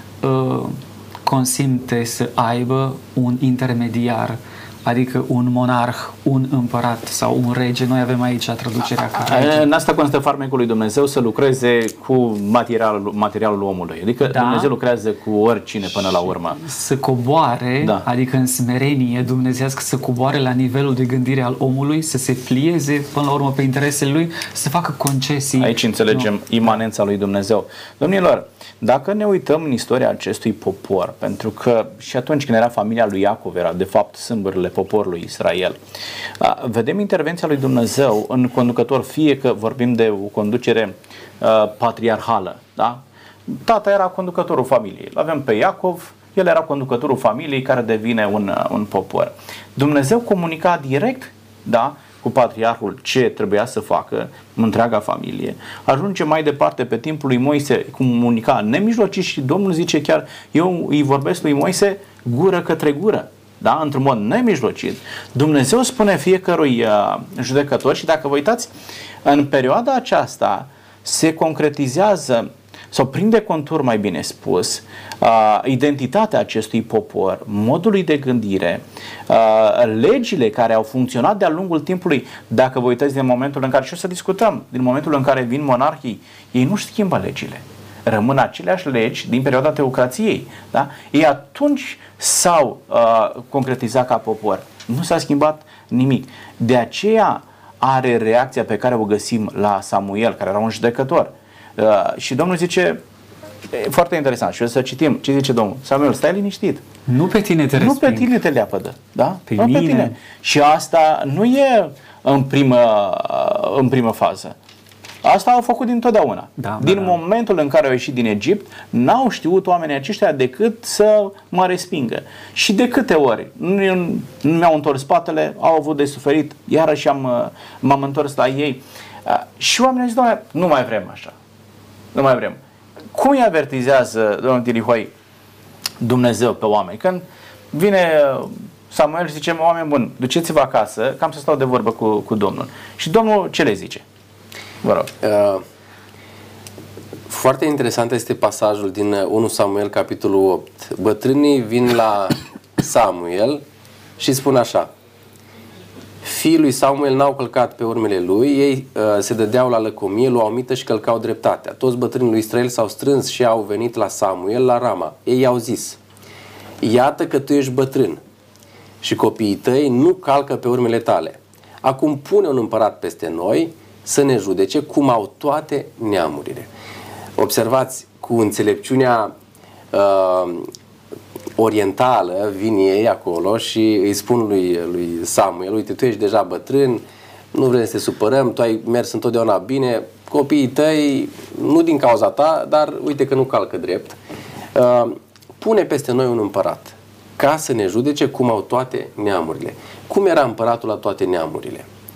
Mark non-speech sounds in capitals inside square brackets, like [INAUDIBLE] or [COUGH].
consimte să aibă un intermediar adică un monarh, un împărat sau un rege. Noi avem aici traducerea ca rege. În asta constă farmecul lui Dumnezeu să lucreze cu materialul, materialul omului. Adică da. Dumnezeu lucrează cu oricine până la urmă. Să coboare, da. adică în smerenie dumnezească, să coboare la nivelul de gândire al omului, să se plieze până la urmă pe interesele lui, să facă concesii. Aici înțelegem nu. imanența lui Dumnezeu. Domnilor, dacă ne uităm în istoria acestui popor, pentru că și atunci când era familia lui Iacov, era de fapt sâmbările poporului Israel, vedem intervenția lui Dumnezeu în conducător, fie că vorbim de o conducere patriarhală, da? Tata era conducătorul familiei. L avem pe Iacov, el era conducătorul familiei care devine un, un popor. Dumnezeu comunica direct, da, cu patriarhul ce trebuia să facă întreaga familie. Ajunge mai departe pe timpul lui Moise, comunica nemijlocit și Domnul zice chiar, eu îi vorbesc lui Moise gură către gură. Da? Într-un mod nemijlocit. Dumnezeu spune fiecărui uh, judecător și dacă vă uitați, în perioada aceasta se concretizează sau prinde contur, mai bine spus, uh, identitatea acestui popor, modului de gândire, uh, legile care au funcționat de-a lungul timpului, dacă vă uitați din momentul în care, și o să discutăm, din momentul în care vin monarhii, ei nu schimbă legile. Rămân aceleași legi din perioada teocrației. Da? Ei atunci s-au uh, concretizat ca popor. Nu s-a schimbat nimic. De aceea are reacția pe care o găsim la Samuel, care era un judecător. Uh, și Domnul zice, e foarte interesant și o să citim ce zice Domnul. Samuel, stai liniștit. Nu pe tine te resping. Nu pe tine te leapădă. Da? Pe nu mine. pe tine. Și asta nu e în primă, în primă fază. Asta au făcut dintotdeauna. Da, din da, da. momentul în care au ieșit din Egipt, n-au știut oamenii aceștia decât să mă respingă. Și de câte ori nu, nu mi-au întors spatele, au avut de suferit, iarăși am, m-am întors la ei. Uh, și oamenii zic, doamne, nu mai vrem așa. Nu mai vrem. Cum îi avertizează, domnul Tirihoi, Dumnezeu pe oameni? Când vine Samuel și zice, oameni buni, duceți-vă acasă, cam să stau de vorbă cu, cu Domnul. Și Domnul ce le zice? Vă rog. Uh, Foarte interesant este pasajul din 1 Samuel, capitolul 8. Bătrânii vin la [COUGHS] Samuel și spun așa. Fiii lui Samuel n-au călcat pe urmele lui, ei uh, se dădeau la lăcomie, luau mită și călcau dreptatea. Toți bătrânii lui Israel s-au strâns și au venit la Samuel, la Rama. Ei i-au zis, iată că tu ești bătrân și copiii tăi nu calcă pe urmele tale. Acum pune un împărat peste noi să ne judece cum au toate neamurile. Observați, cu înțelepciunea uh, orientală vin ei acolo și îi spun lui, lui Samuel, uite, tu ești deja bătrân, nu vrem să te supărăm, tu ai mers întotdeauna bine, copiii tăi, nu din cauza ta, dar uite că nu calcă drept. Uh, pune peste noi un împărat ca să ne judece cum au toate neamurile. Cum era împăratul la toate neamurile?